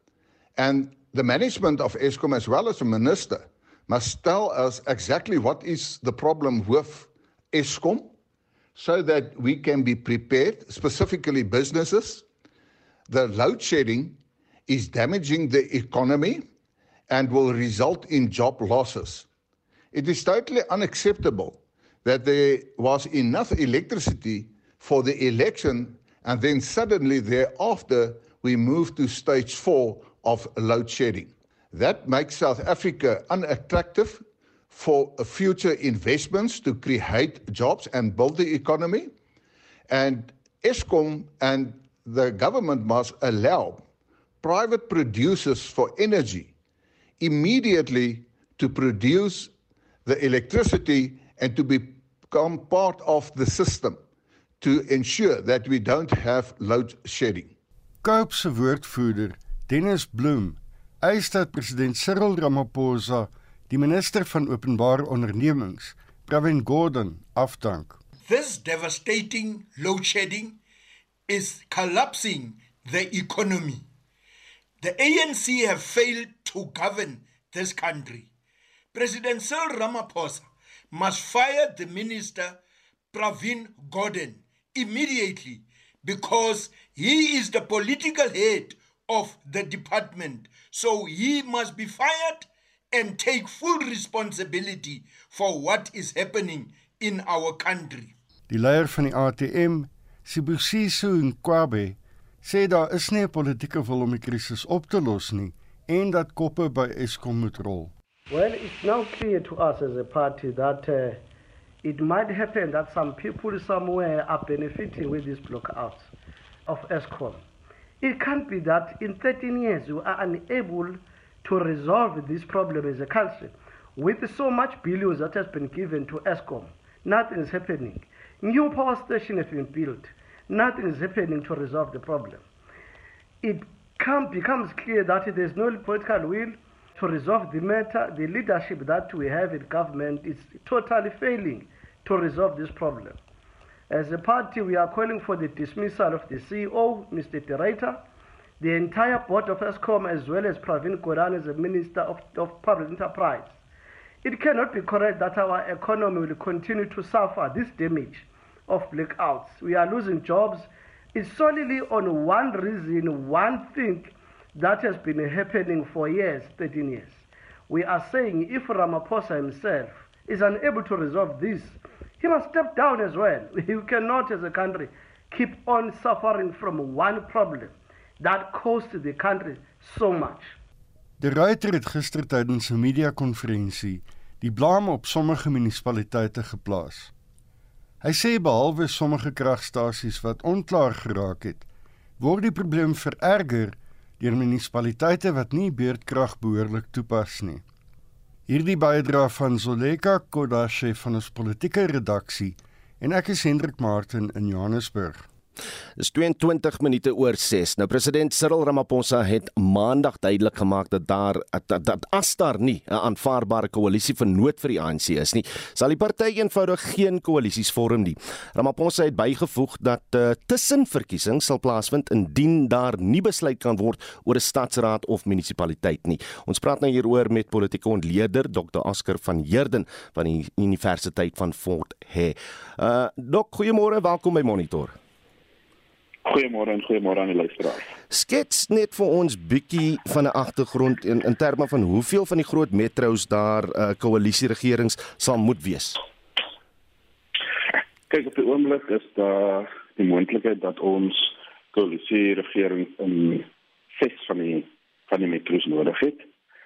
and the management of Eskom as well as the minister must tell us exactly what is the problem with Eskom so that we can be prepared specifically businesses the load shedding is damaging the economy and will result in job losses. It is totally unacceptable that there was enough electricity for the election and then suddenly thereafter we move to stage 4 of load shedding. That makes South Africa unattractive for future investments to create jobs and build the economy. And Eskom and the government must allow private producers for energy immediately to produce the electricity and to become part of the system to ensure that we don't have load shedding. Cope se woordvoerder, Dennis Bloem, eis dat president Cyril Ramaphosa die minister van openbare ondernemings, Pravin Gordhan, afdank. This devastating load shedding is collapsing the economy. The ANC have failed to govern this country. President Cyril Ramaphosa must fire the minister Pravin Gordhan immediately because he is the political head of the department. So he must be fired and take full responsibility for what is happening in our country. Die leier van die ATM Sibusiso Nkwabe sê daar is nie 'n politieke wil om die krisis op te los nie en dat koppe by Eskom moet rol. Well, it's now clear to us as a party that uh, it might happen that some people somewhere are benefiting with this blockout of Eskom. It can't be that in 13 years we are unable to resolve this problem as a country. With so much billions that has been given to Eskom, nothing is happening. New power station has been built. Nothing is happening to resolve the problem. It come, becomes clear that there is no political will to resolve the matter. The leadership that we have in government is totally failing to resolve this problem. As a party, we are calling for the dismissal of the CEO, Mr. Director, the entire board of ESCOM, as well as Pravin Gordhan as the Minister of, of Public Enterprise. It cannot be correct that our economy will continue to suffer this damage of blackouts. We are losing jobs. It's solely on one reason, one thing that has been happening for years, 13 years. We are saying if Ramaphosa himself is unable to resolve this, he must step down as well. We cannot, as a country, keep on suffering from one problem that cost the country so much. Die Reuter het gister tydens 'n media-konferensie die blame op sommige munisipaliteite geplaas. Hy sê behalwe sommige kragstasies wat onklaar geraak het, word die probleem vererger deur munisipaliteite wat nie beurtkrag behoorlik toepas nie. Hierdie bydra van Zoleka Kodashe van ons politieke redaksie en ek is Hendrik Martin in Johannesburg. Dis 22 minute oor 6. Nou president Cyril Ramaphosa het maandag duidelik gemaak dat daar dat, dat as daar nie 'n aanvaarbare koalisie vir nood vir die ANC is nie, sal die party eenvoudig geen koalisies vorm nie. Ramaphosa het bygevoeg dat uh, tussenverkiesings sal plaasvind indien daar nie besluit kan word oor 'n stadsraad of munisipaliteit nie. Ons praat nou hieroor met politieke ontleder Dr. Oscar van Heerden van die Universiteit van Fort Hare. Uh dok, goeiemôre, welkom by Monitor. Goeiemôre en goeiemôre aan die luisteraars. Skets net vir ons bietjie van 'n agtergrond in in terme van hoeveel van die groot metro's daar 'n uh, koalisie regerings sal moet wees. Kyk op die oomblik is daar die moontlikheid dat ons koalisie regering in ses van die van die metros nodig het.